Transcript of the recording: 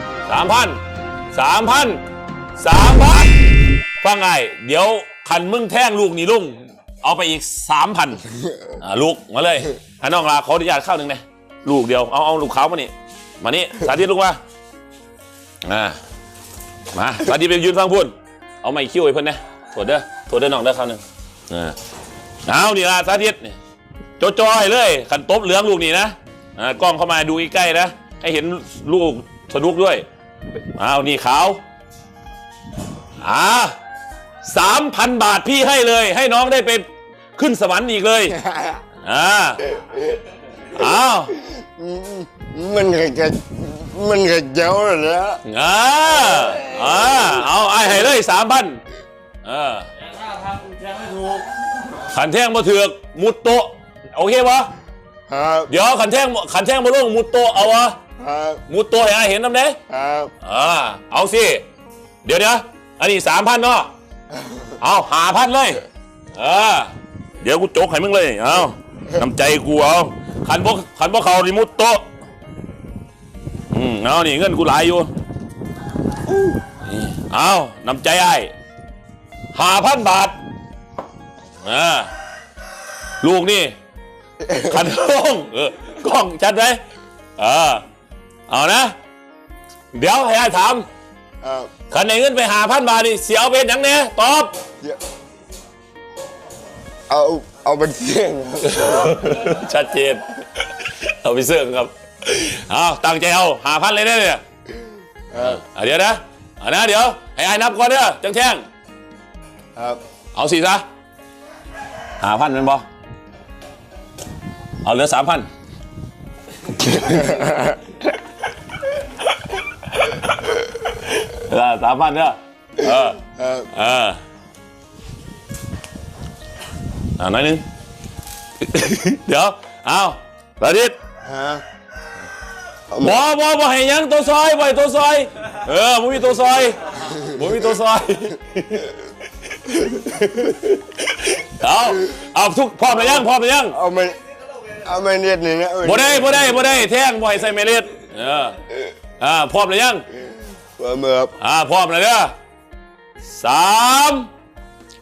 สามพันสามพันสามพันฟังไงเดี๋ยวขันมึงแท่งลูกนี่ลุงเอาไปอีกสามพันลูกมาเลยให้น้องลาขออนุญาตเข้าวหนึ่งนะลูกเดียวเอาเอาลูกเขามานี่มานี่สาธิตลูกมาอ่ามาสาธิตไปยืนฟังพูดเอาไม้คิ้วไอ้เพิ่นนะโถดเด้อโถดเด้อน้องเด้อข้าวหนึ่งอ่า เอานี่ละสาธิตนี่โจโจให้เลย ขันตบเหลืองลูกนี่นะอ่ากล้องเข้ามาดูใกล้ๆนะให้เห็นลูกสนุกด้วยเอานี่ขาวอ่าสามพันบาทพี่ให้เลย ให้น้องได้ไปขึ้นสวรรค์อีกเลยอ่าอ้าวมันก็จะมันก็เจ้าแล้วอ่าอ่าเอาไอ้ให้เลยสามพันเออ ขันแท่งมาเถือกมุดโตะโอเคปะครับเดี๋ยวขันแท่งขันแท่งมาลงมุดโตะเอาวะครับมุดตัวให้อาเห็นน้ำเด้ครับอ่าเอาสิเดี๋ยวเดี๋ยวอันนี้สามพันเนาะเอาหาพันเลยเออเดี๋ยวกูโจกให้มึงเลยเอาน้ำใจกูเอาขันบกขันบกเขานี่มุดโตะอืมเอานี่เงินกูหลายอยู่นี่เอาน้ำใจไอ้หาพันบาท อ่าลูกนี่ ขันลงเออกล้องชัดไหมเออเอานะ เดี๋ยวให้อาถามครับขันไหนเงินไปหาพันบาทนี่เสียเอาเป็นหยังเนี่ยตอบเดี๋ยวเอาเอาเป็นเสียงครับ ชัดเจน เอาไปเสื่องครับ เอาตั้งใจเอาหาพันเลยนะเนี่ยครับเอาเดี๋ยวนะเอานะเดี๋ยว ให้ไอ้นับก่อนเด้อจังแท่งครับ เอาสิซะ หาพันเป็นบ่เอาเหลือสามพันเหลือสามพันเด้อเออครับเออเอาหน่อยหนึง เดี๋ยว เอาประดิษฐ์ฮะเอาบอบอบอให้หยังตัวซอยบ่ให้ตัวซอย เออมึงมีตัวซอยมึงมีตัวซอย เอาเอาทุกพร้อมหรือยังพร้อมหรือยังเอาไม่เอาไม่เรียดนี่นะบ่ได้บ่ได้บ่ได้แท่งบ่ให้ใส่เมล็ดเอออ่าพร้อมหรือยังว่าเมื่ออ่าพร้อมแล้วเด้อสาม